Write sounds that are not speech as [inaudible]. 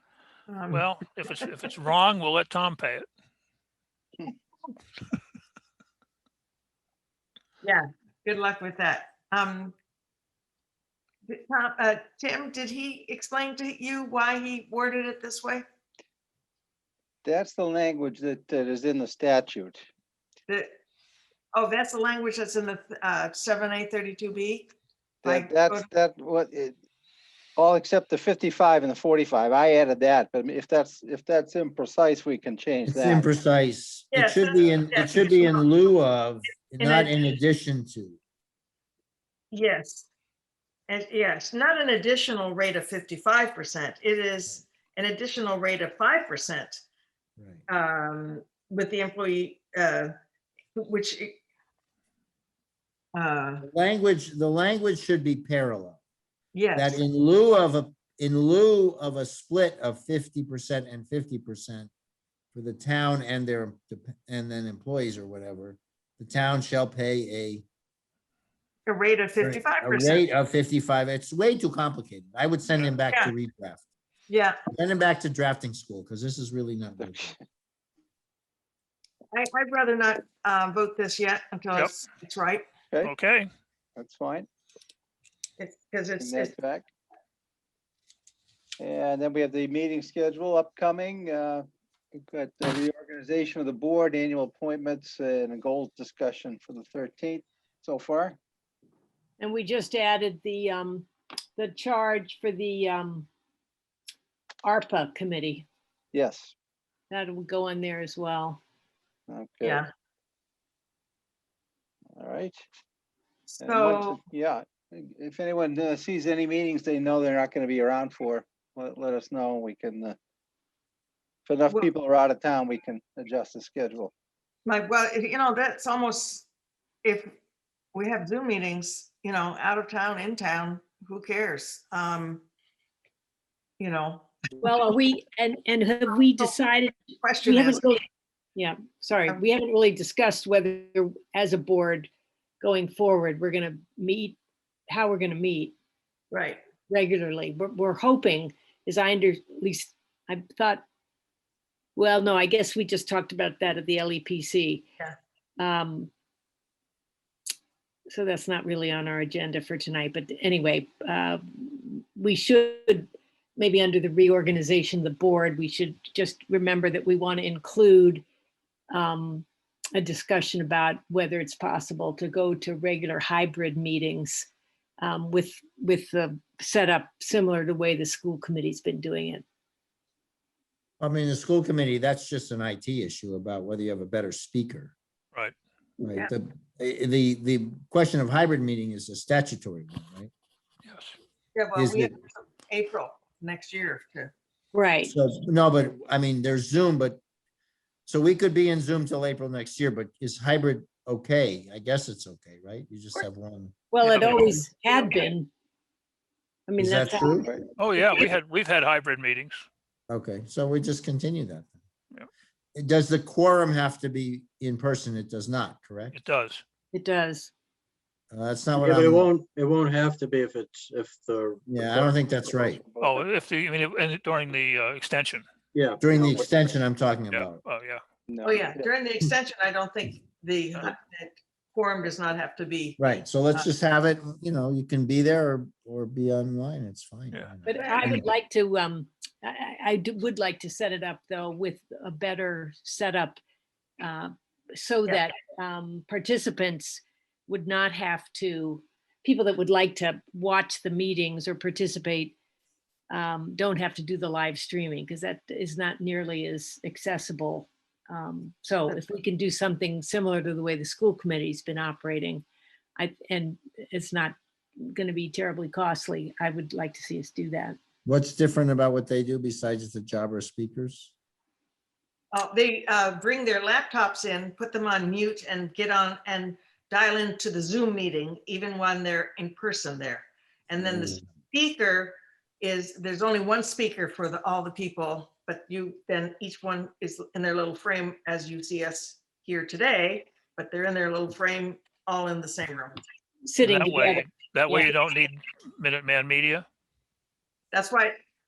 Um, Well, if it's, if it's wrong, we'll let Tom pay it. Good luck with that. Um, did Tom- uh, Tim, did he explain to you why he worded it this way? That's the language that, that is in the statute. That, oh, that's the language that's in the, uh, seven, eight, thirty-two B? Like, That, that's, go- that, what it, all except the fifty-five and the forty-five. I added that, but if that's, if that's imprecise, we can change It's that. imprecise. It Yes, should be in, yes, it should be in lieu of, In not in addition to. Yes. And yes, not an additional rate of fifty-five percent. It is an additional rate of five percent, Right. um, with the employee, uh, which i- uh, The Language, the language should be parallel, that yes, in lieu of a, in lieu of a split of fifty percent and fifty percent for the town and their, dep- and then employees or whatever, the town shall pay a a rate of Right, fifty-five A percent. rate of fifty-five, it's way too complicated. I would send him back to redraft, Yeah, send him back to drafting school, because this is really not. good. I, I'd rather not, uh, vote this yet until Yep. it's, it's right. Okay. Okay, [laughs] That's fine. It's, because it's, Bring it's- that back. And then we have the meeting schedule upcoming. uh, We've got the reorganization of the board, annual appointments and a goals discussion for the thirteenth so far. And we just added the, um, the charge for the, um, ARPA committee. Yes. That'll go in there as well. Okay. yeah. All right. And once So, it- Yeah, if anyone uh, sees any meetings they know they're not going to be around for, let, let us know. We can. uh, If enough Well- people are out of town, we can adjust the schedule. like, well, if- you know, that's almost, if we have Zoom meetings, you know, out of town, in town, who cares? Um, you know, Well, are we, and, and have we decided, question we is, haven't really, yeah, sorry, we haven't really discussed whether, as a board, going forward, we're gonna meet, how we're gonna meet right, regularly. We're, we're hoping, as I under, at least, I thought, well, no, I guess we just talked about that at the LEPC. Yeah. Um, So that's not really on our agenda for tonight, but anyway, uh, we should, maybe under the reorganization of the board, we should just remember that we want to include um, a discussion about whether it's possible to go to regular hybrid meetings um, with, with the set up similar to the way the school committee's been doing it. I mean, the school committee, that's just an IT issue about whether you have a better speaker. Right. Yeah. Right, the, eh, the, the question of hybrid meeting is a statutory one, right? yes. yeah, well, Is we have it- April next year to, Right. So, no, but, I mean, there's Zoom, but, so we could be in Zoom till April next year, but is hybrid okay? I guess it's okay, right? You just have one. Well, it Yeah. always had been. I mean, Is that that's, how- true? Right? Oh, yeah, we had, we've had hybrid meetings. Okay, so we just continue that. Yeah. It- Does the quorum have to be in person? It does not, correct? It does. it does. Uh, That's not what Yeah, but it I'm, won't, it won't have to be if it's, if the. yeah, I don't think that's right. Oh, if the, I mean, and during the uh, extension. Yeah, During the extension I'm talking Yeah, about. oh, yeah. No, oh, yeah, during the extension, I don't think the Uh-huh. that quorum does not have to be, Right, so let's just have it, you know, you can be there or, or be online, it's fine. Yeah. But I would like to, um, I, I- I do- would like to set it up though with a better setup. uh, So Yeah. that, um, participants would not have to, people that would like to watch the meetings or participate um, don't have to do the live streaming because that is not nearly as accessible. Um, so if we can do something similar to the way the school committee's been operating, I, and it's not going to be terribly costly, I would like to see us do that. What's different about what they do besides it's a job or speakers? oh, they, uh, bring their laptops in, put them on mute and get on and dial into the Zoom meeting, even when they're in person there. And then the Mm. speaker is, there's only one speaker for the, all the people, but you, then each one is in their little frame as you see us here today, but they're in their little frame, all in the same room. Sitting That way- together, That way Yeah. you don't need Minuteman Media. That's why,